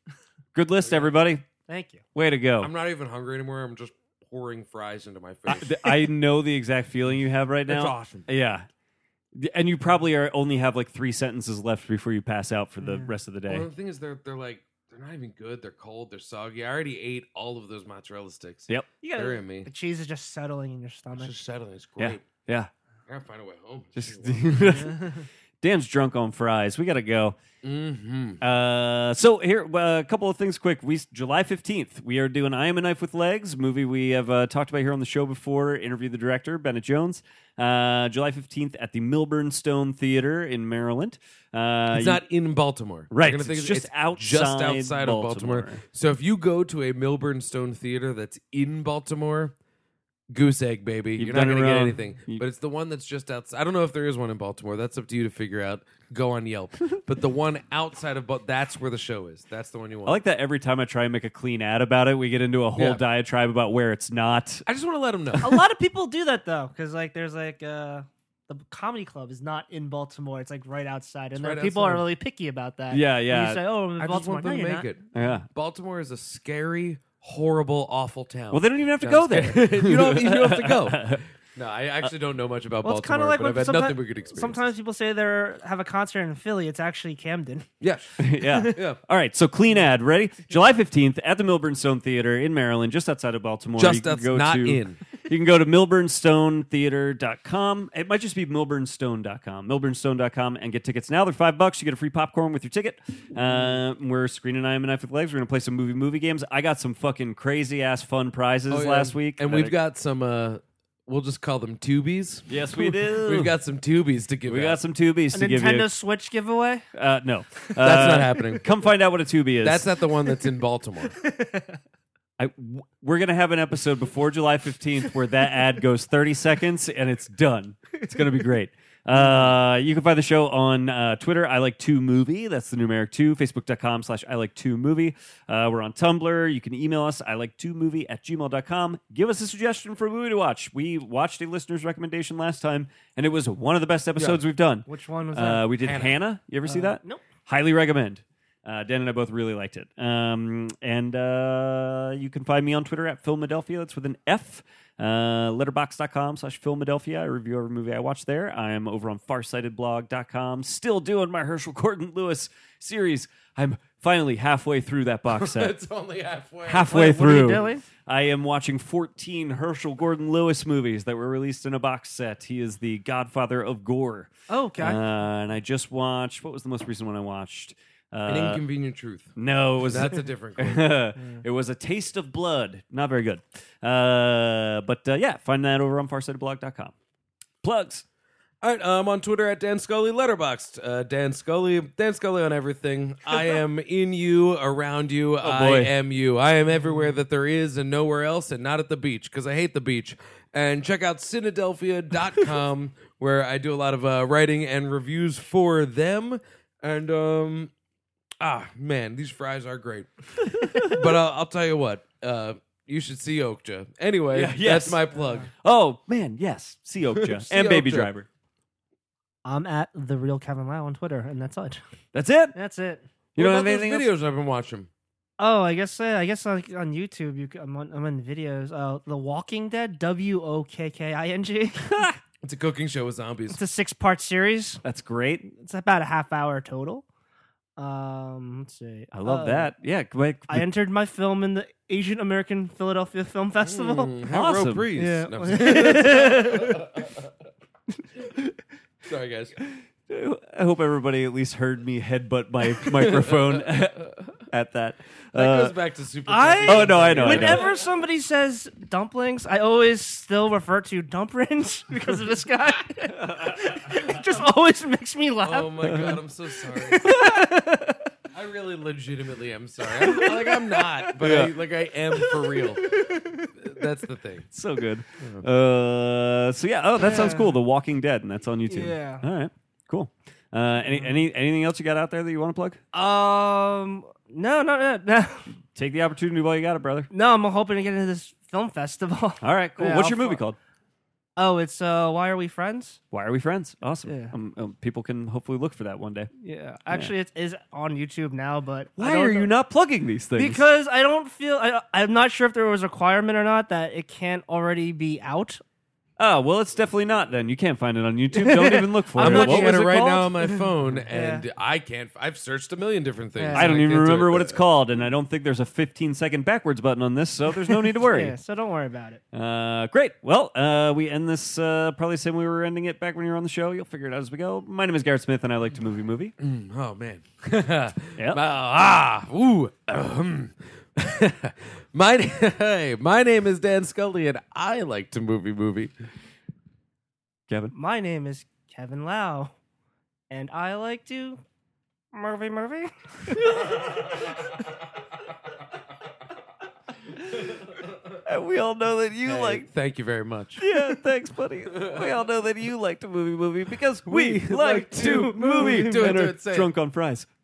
good list, Oh, everybody. Thank you. Way to go. I'm not even hungry anymore. I'm just pouring fries into my I, face. th- I know the exact feeling you have right now. That's awesome. Yeah. D- And you probably are only have like three sentences left before you pass out for the Yeah. rest of the day. Well, the thing is, they're they're like they're not even good. They're cold. They're soggy. I already ate all of those mozzarella sticks. Yep. You They're got in me. the cheese is just settling in your It's stomach. just settling. It's Yeah. great. Yeah. I gotta find a way home. Just Dan's drunk on fries. We gotta go. mm-hmm. Uh, so here, uh, a couple of things quick. We July fifteenth, we are doing "I Am a Knife with Legs" movie we have uh, talked about here on the show before. Interviewed the director Bennett Jones. Uh, July fifteenth at the Milburn Stone Theater in Maryland. Uh, It's you- not in Baltimore. Right, You're gonna it's just just outside outside of Baltimore. Baltimore. So if you go to a Milburn Stone Theater that's in Baltimore, goose egg, baby. You've You're not done it going to get wrong. anything. You- But it's the one that's just outside. I don't know if there is one in Baltimore. That's up to you to figure out. Go on Yelp. but the one outside of Baltimore, that's where the show is. That's the one you want. I like that every time I try and make a clean ad about it, we get into a whole Yeah. diatribe about where it's not. I just want to let them know. a lot of people do that though, because like there's like uh the comedy club is not in Baltimore; it's like right outside, and It's then right people are outside. really picky about that. Yeah, And yeah. You say, "Oh, I'm in I just Baltimore." want them No, to you're make not. it. Yeah. Baltimore is a scary, horrible, awful town. Well, they don't even have to go there. you don't. You don't have to go. No, I actually don't know much about Well, it's kind Baltimore, of like but I've when had someti- nothing but good experience. sometimes people say they are have a concert in Philly. It's actually Camden. yeah, yeah. yeah. All right, so clean ad, ready? July 15th at the Milburn Stone Theater in Maryland, just outside of Baltimore. Just You can outs- go not to- in. You can go to milburnstonetheater.com. It might just be milburnstone.com, milburnstone.com, and get tickets now. They're five bucks. You get a free popcorn with your ticket. Uh, we're screening I Am a Knife with Legs. We're going to play some movie movie games. I got some fucking crazy ass fun prizes Oh, yeah. last week. and that we've I- got some. uh We'll just call them tubies. Yes, we do. we've got some tubies to give. We out. got some tubies A to give Nintendo you. Switch giveaway. Uh, no, that's That's not happening. Come find out what a Tubi is. That's not the one that's in Baltimore. I, w- we're gonna have an episode before July fifteenth where that ad goes thirty seconds and it's done. It's gonna be great. Uh, you can find the show on uh, Twitter. I like two movie. That's the numeric two. Facebook.com slash I like two movie. Uh, we're on Tumblr. You can email us. I like two movie at gmail.com. Give us a suggestion for a movie to watch. We watched a listener's recommendation last time and it was one of the best episodes we've done. Which one was that? Uh, we did Hannah. You ever see that? nope. Highly recommend. Uh, Dan and I both really liked it. Um, and uh, you can find me on Twitter at Filmadelphia. That's with an F. Uh, letterbox.com slash Filmadelphia. I review every movie I watch there. I am over on farsightedblog.com. Still doing my Herschel Gordon Lewis series. I'm finally halfway through that box set. it's only halfway. halfway Wait, what are through. you doing? I am watching 14 Herschel Gordon Lewis movies that were released in a box set. He is the godfather of gore. Oh, okay. Uh, and I just watched. What was the most recent one I watched? An Uh, inconvenient truth. no, it was That's a different. Quote. it was a taste of blood. Not very good. Uh, but uh, yeah, find that over on farsightedblog.com. Plugs. All right, I'm um, on Twitter at Dan Scully, letterboxed uh, Dan Scully, Dan Scully on everything. I am in you, around you. I boy. am you. I am everywhere that there is and nowhere else, and not at the beach because I hate the beach. And check out Cynadelphia.com where I do a lot of uh, writing and reviews for them. And um, ah, man, these fries are great. but I'll, I'll tell you what, uh, you should see Okja. Anyway, Yeah, yes. that's my plug. Oh man, yes, see Oakja See and Baby Oakja. Driver. I'm at the real Kevin Lau on Twitter, and that's it. That's it. That's it. You What don't about have those anything. else? videos I've been watching. Oh, I guess uh, I guess on, on YouTube, you, c- I'm on I'm on videos. Uh, the Walking Dead, W O K K I N G. It's a cooking show with zombies. It's a six part series. That's great. It's about a half hour total. Um, let's see. I love Uh, that. Yeah, like, I entered my film in the Asian American Philadelphia Film Festival. Mm, have Awesome. reprise. Yeah. No, I'm sorry. sorry, guys. I hope everybody at least heard me headbutt my microphone. at that. That Uh, goes back to Super. I- Oh, no, I know, I know. Whenever somebody says dumplings, I always still refer to dumplings because of this guy. it just always makes me laugh. Um, Oh my god, I'm so sorry. I really legitimately am sorry. I'm, like I'm not, but I, Yeah. like I am for real. That's the thing. so good. Uh, so yeah. Oh, that sounds cool. The Walking Dead, and that's on YouTube. Yeah. All right. Cool. Uh, any, any anything else you got out there that you want to plug? Um, no, no, no, no, Take the opportunity while you got it, brother. no. I'm hoping to get into this film festival. All right. Cool. Yeah, What's I'll your movie fu- called? Oh, it's uh, why are we friends? Why are we friends? Awesome. Yeah. Um, um, people can hopefully look for that one day. Yeah, actually, it is on YouTube now, but I Why don't are know- you not plugging these things? Because I don't feel I, I'm not sure if there was a requirement or not that it can't already be out. oh well, it's definitely not. Then you can't find it on YouTube. Don't even look for I'm it. looking What at was it it right called? now on my phone, and I can't. I've searched a million different things. Yeah. I and don't even can't do remember it. what it's called, and I don't think there's a 15 second backwards button on this, so there's no need to worry. Yeah, so don't worry about it. Uh, great. Well, uh, we end this uh, probably the same way we were ending it back when you were on the show. You'll figure it out as we go. My name is Garrett Smith, and I like to movie movie. Oh man. Ah. Ooh. Ahem. my hey, my name is Dan Scully, and I like to movie movie. Kevin, My name is Kevin Lau, and I like to Murphy Murphy. Uh, we all know that you Hey, thank you very much. Yeah, thanks, buddy. We all know that you like to movie movie because we We like like to to movie. movie. Do it, and do are it, say it. drunk on fries.